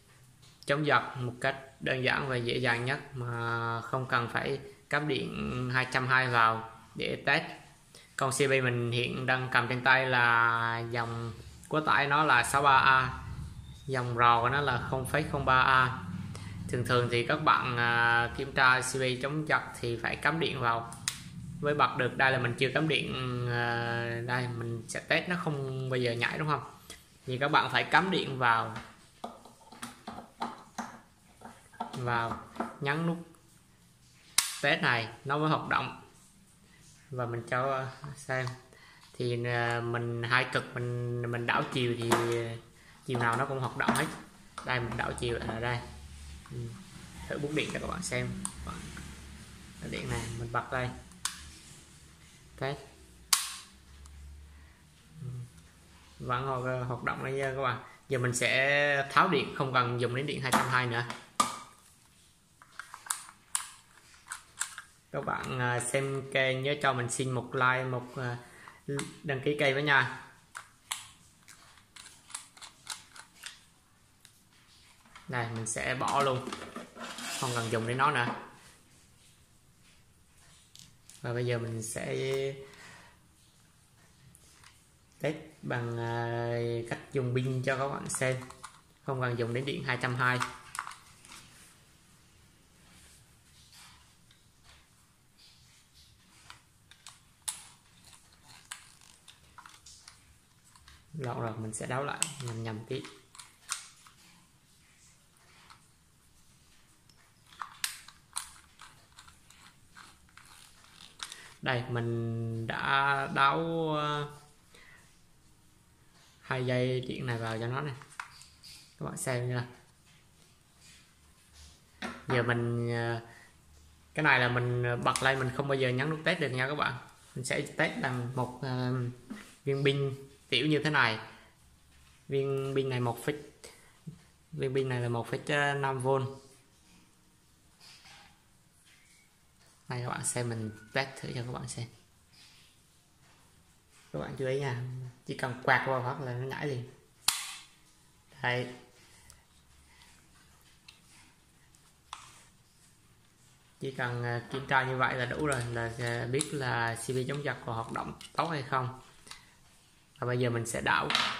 chống giật một cách đơn giản và dễ dàng nhất mà không cần phải cắm điện 220 vào để test. Con CV mình hiện đang cầm trên tay là dòng của tải nó là 63A, dòng rò của nó là 0,03A. Thường thường thì các bạn à, kiểm tra CV chống giật thì phải cắm điện vào mới bật được đây là mình chưa cắm điện à, đây mình sẽ test nó không bao giờ nhảy đúng không? Thì các bạn phải cắm điện vào vào nhấn nút test này nó mới hoạt động. Và mình cho xem. Thì à, mình hai cực mình mình đảo chiều thì chiều nào nó cũng hoạt động hết. Đây mình đảo chiều ở đây. Ừ, thử bút điện cho các bạn xem. Điện này mình bật đây test vẫn ờ, hoạt động đây nha các bạn. Giờ mình sẽ tháo điện, không cần dùng đến điện 220 nữa. Các bạn ờ, xem kênh nhớ cho mình xin một like, một ờ, đăng ký kênh với nha. Này mình sẽ bỏ luôn. Không cần dùng đến nó nữa và bây giờ mình sẽ test bằng à, cách dùng pin cho các bạn xem. Không cần dùng đến điện 220 lọt rồi, mình sẽ đấu lại nhầm nhầm tí đây mình đã đấu ờ, hai dây điện này vào cho nó này các bạn xem nha. Giờ mình ờ, cái này là mình bật lên mình không bao giờ nhấn nút test được nha các bạn. Mình sẽ test bằng một ờ, viên pin tiểu như thế này. Viên pin này một phích viên pin này là một phích 1,5V hay các bạn xem, mình test thử cho các bạn xem. Các bạn chú ý nha, chỉ cần quạt vào phát là nó nhảy liền. Đấy. Chỉ cần à, kiểm tra như vậy là đủ rồi, là à, biết là CV chống giật có hoạt động tốt hay không. Và bây giờ mình sẽ đảo